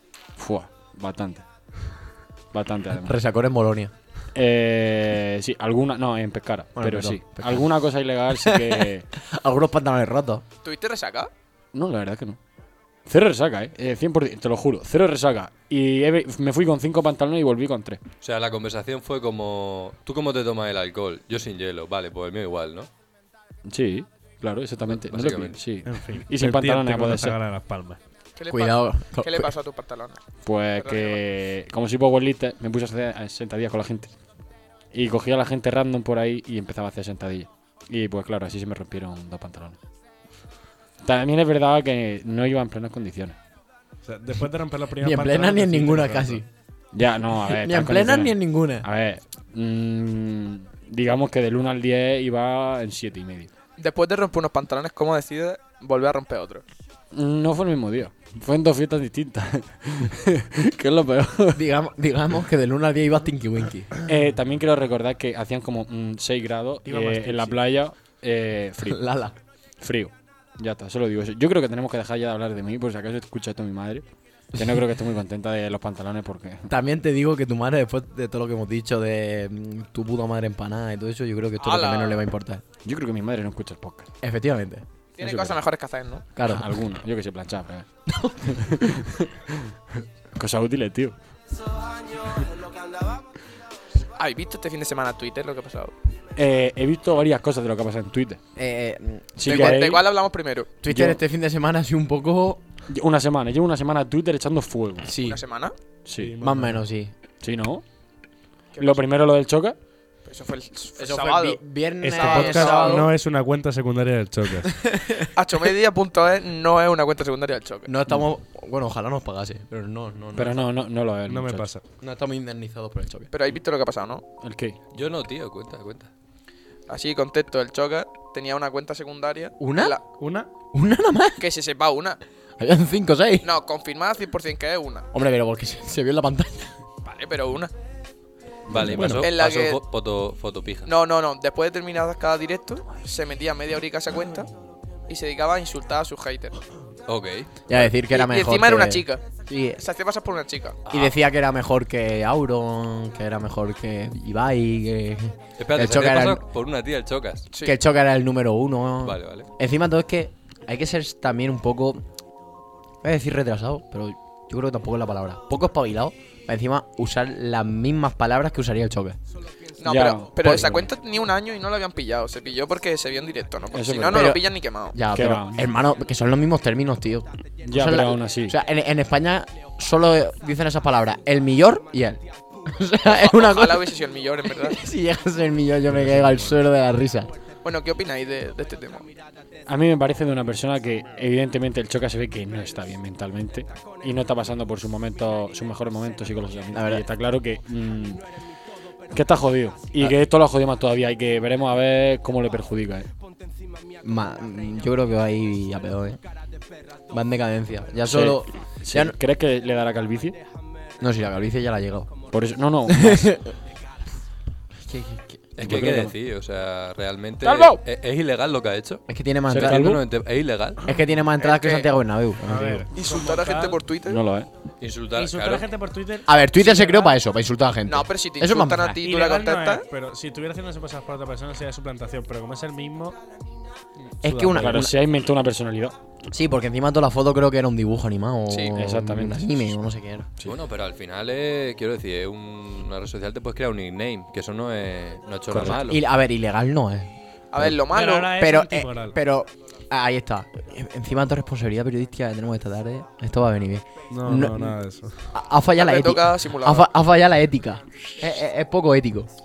Fua, bastante. Bastante, además. Resacor en Bolonia. Eh, sí, alguna, no, en Pescara, Bueno, pero perdón, sí. Pescara. Alguna cosa ilegal sí que... Algunos pantalones rotos. ¿Tuviste resaca? no, la verdad que no. Cero resaca, eh. eh 100%, te lo juro, cero resaca. Y he ve- me fui con cinco pantalones y volví con tres. O sea, la conversación fue como... ¿Tú cómo te tomas el alcohol? Yo sin hielo. Vale, pues el mío igual, ¿no? Sí, claro, exactamente. No te Básicamente. pienses, sí. En fin. Y sin el pantalones, pues, a diente con poder la ser. sagara de las palmas. ¿Qué le Cuidado. pa- ¿Qué le pasó a tus pantalones? Pues Pero que, como si puedo lista, me puse a hacer eh, sentadillas con la gente. Y cogía a la gente random por ahí y empezaba a hacer sentadillas. Y pues claro, así se me rompieron dos pantalones. También es verdad que no iba en plenas condiciones. O sea, después de romper la primera Ni en plena ni en ninguna casi. Ya, no, a ver. Ni tan en plena condiciones. ni en Ah. ninguna. A ver, mm, digamos que del 1 al 10 iba en 7 y medio. Después de romper unos pantalones, ¿cómo decides volver a romper otros? No fue el mismo día. Fue en dos fiestas distintas. que es lo peor. digamos, digamos que del 1 al 10 ibas Tinky Winky. Eh, también quiero recordar que hacían como mm, 6 grados Iba eh, más en la tipsy. playa. eh, frío. Lala. Frío. Ya está, solo digo eso. Yo creo que tenemos que dejar ya de hablar de mí, por si acaso escucha esto mi madre. Que no creo que esté muy contenta de los pantalones porque. También te digo que tu madre, después de todo lo que hemos dicho, de mm, tu puta madre empanada y todo eso, yo creo que esto es lo que ¡Hala! menos le va a importar. Yo creo que mi madre no escucha el podcast. Efectivamente. Tiene Eso es cosas verdad. mejores que hacer, ¿no? Claro. Alguno. Yo que sé, planchar, pero. Cosas útiles, tío. ¿Habéis visto este fin de semana Twitter lo que ha pasado? Eh, he visto varias cosas de lo que pasa en Twitter. Eh, eh, Sí, ¿De, que cuál, hay- de cuál hablamos primero? Twitter Yo- este fin de semana ha sido un poco. Una semana. Llevo una semana Twitter echando fuego. Sí, ¿Una semana? Sí. más o menos, sí. Sí, ¿no? ¿Qué Lo pasó? primero lo del choca. Eso fue el, fue el Eso sábado. fue vi- viernes. Este sábado, podcast sábado. no es una cuenta secundaria del choque. Hachomedia.es no es una cuenta secundaria del choque. No estamos. Bueno, ojalá nos pagase, pero no, no, no. Pero no, no, no lo es. No me muchacho. pasa. No estamos indemnizados por el choque. Pero habéis visto lo que ha pasado, ¿no? ¿El qué? Yo no, tío, cuenta, cuenta. Así, contexto, el choque tenía una cuenta secundaria. ¿Una? La- ¿Una? ¿Una nada más? que se sepa una. Habían 5 o 6. No, confirmada 100% que es una. Hombre, pero porque se, se vio en la pantalla. Vale, pero una. Vale, pasó, En la pasó que- fo- foto, fotopija. No, no, no. Después de terminar cada directo, se metía media horica a esa cuenta y se dedicaba a insultar a sus haters. Ok. Ya decir que Y- era y mejor. encima era que- una chica. Sí, Se hacía pasar por una chica. Y decía que era mejor que Auron, que era mejor que Ibai, que, que Espérate, el se te Choca era el, pasa por una tía el chocas. Sí. que el Choca era el número uno. Vale, vale. Encima todo es que hay que ser también un poco, voy a decir retrasado, pero yo creo que tampoco es la palabra. Poco espabilado para encima usar las mismas palabras que usaría el Choca. No, Ya, pero, pero por- esa cuenta tenía un año y no la habían pillado. Se pilló porque se vio en directo, ¿no? Porque Eso si es no, no verdad. lo Pero- pillan ni quemado. Ya, Qué pero va. hermano, que son los mismos términos, tío. Ya, Son pero la- aún así. O sea, en, en España solo dicen esas palabras, el millor y él. O sea, es una Ojalá cosa... hubiese sido el millón, en verdad. Si llegas el millón yo me caigo al suelo de la risa. Bueno, ¿qué opináis de, de este tema? A mí me parece de una persona que evidentemente el choca se ve que no está bien mentalmente y no está pasando por sus momentos, sus mejores momentos psicológicamente. La verdad. Y está claro que mm, que está jodido y que esto lo ha jodido más todavía y que veremos a ver cómo le perjudica. ¿eh? Ma- yo creo que va a ir a peor, ¿eh? Va en decadencia. Ya solo. Sí. ya no, ¿Crees que le dará calvicie? no, si la calvicie ya la ha llegado. Por eso, no, no. Es que, es que- Es que hay que decir, o sea, realmente. ¡Calvo! ¿es, es ilegal lo que ha hecho? es que tiene más ¿Será entradas. calvo? No, ente- ¿Es ilegal? Es que tiene más entradas Es que que- Santiago Bernabéu. A ver. ¿Insultar a gente por Twitter? no lo es. Insultar. Insultar a claro. la gente por Twitter. A ver, Twitter se creó ¿verdad? para eso, para insultar a gente. No, pero si te Eso es más insultan a maja. ti y tú la Ilegal no contestas. es, pero si estuviera haciendo eso pasar por otra persona sería suplantación, pero como es el mismo. Es que una- Claro, se ha inventado una personalidad. Sí, porque encima toda la foto creo que era un dibujo animado. Sí, o exactamente. Un anime o no sé qué era. Bueno, pero al final, eh, quiero decir, es un- una red social te puedes crear un nickname, que eso no es, no es chorra malo. Y, a ver, ilegal no es. A ver, lo Pero malo. ahora es Pero, eh, anticoral. pero ahí está. En- Encima de tu responsabilidad periodística que tenemos esta tarde, esto va a venir bien. no, no- no, nada de eso. Ha ha fallado la Le toca ética. simular. Ha, fa- ha fallado la ética. Es- es- es poco ético.